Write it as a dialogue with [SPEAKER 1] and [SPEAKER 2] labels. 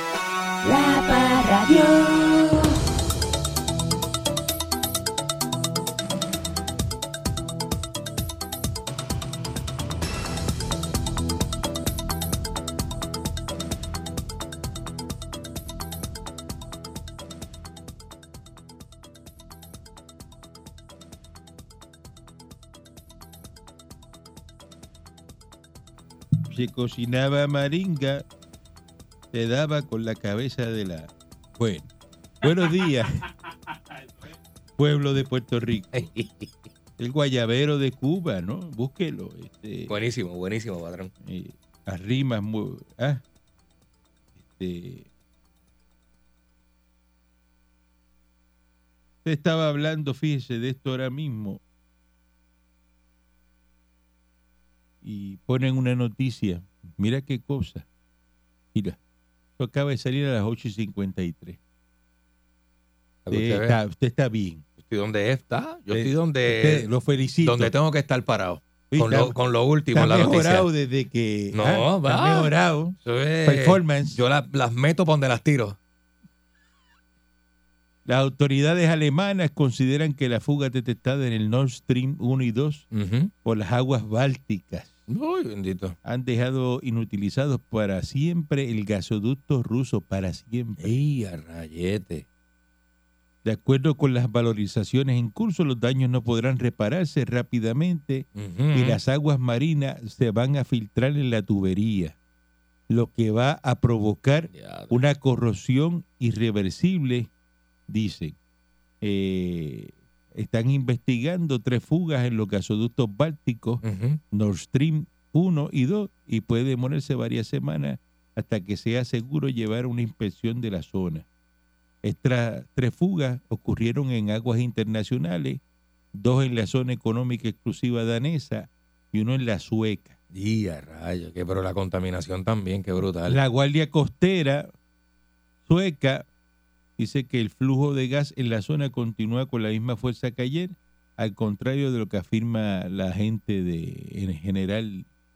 [SPEAKER 1] La Parradio.
[SPEAKER 2] se cocinaba maringa, se daba con la cabeza de la... Bueno, buenos días, pueblo de Puerto Rico. El guayabero de Cuba, ¿no? Búsquelo. Este,
[SPEAKER 3] Buenísimo, buenísimo, patrón.
[SPEAKER 2] eh, las rimas muy... ah, este, Usted estaba hablando, fíjese, de esto ahora mismo. Y ponen una noticia. Mira qué cosa. Mira, esto acaba de salir a las 8 y 53.
[SPEAKER 3] Usted
[SPEAKER 2] Usted
[SPEAKER 3] ve,
[SPEAKER 2] está, usted está bien.
[SPEAKER 3] yo estoy donde está, yo
[SPEAKER 2] Eh,
[SPEAKER 3] estoy donde,
[SPEAKER 2] Usted, lo felicito.
[SPEAKER 3] donde tengo que estar parado.
[SPEAKER 2] Sí,
[SPEAKER 3] Con
[SPEAKER 2] está-
[SPEAKER 3] lo, con lo último
[SPEAKER 2] está
[SPEAKER 3] en la noticia.
[SPEAKER 2] mejorado desde que...
[SPEAKER 3] No,
[SPEAKER 2] ah,
[SPEAKER 3] va.
[SPEAKER 2] Está mejorado.
[SPEAKER 3] Eso es-
[SPEAKER 2] Performance.
[SPEAKER 3] Yo la- las meto por donde las tiro.
[SPEAKER 2] Las autoridades alemanas consideran que la fuga detectada en el Nord Stream 1 y 2
[SPEAKER 3] Ujú.
[SPEAKER 2] por las aguas bálticas
[SPEAKER 3] Uy, bendito.
[SPEAKER 2] han dejado inutilizados para siempre el gasoducto ruso, para siempre.
[SPEAKER 3] ¡Ey, a rayete!
[SPEAKER 2] De acuerdo con las valorizaciones en curso, los daños no podrán repararse rápidamente
[SPEAKER 3] Ujú.
[SPEAKER 2] y las aguas marinas se van a filtrar en la tubería, lo que va a provocar
[SPEAKER 3] Ya,
[SPEAKER 2] una corrosión irreversible, dicen. Eh, están investigando tres fugas en los gasoductos bálticos
[SPEAKER 3] ujú.
[SPEAKER 2] Nord Stream 1 y 2 y puede demorarse varias semanas hasta que sea seguro llevar una inspección de la zona. Estas tres fugas ocurrieron en aguas internacionales, dos en la zona económica exclusiva danesa y uno en la sueca.
[SPEAKER 3] Y a rayo, que, pero la contaminación también, qué brutal.
[SPEAKER 2] La Guardia Costera sueca dice que el flujo de gas en la zona continúa con la misma fuerza que ayer, al contrario de lo que afirma la gente de, en general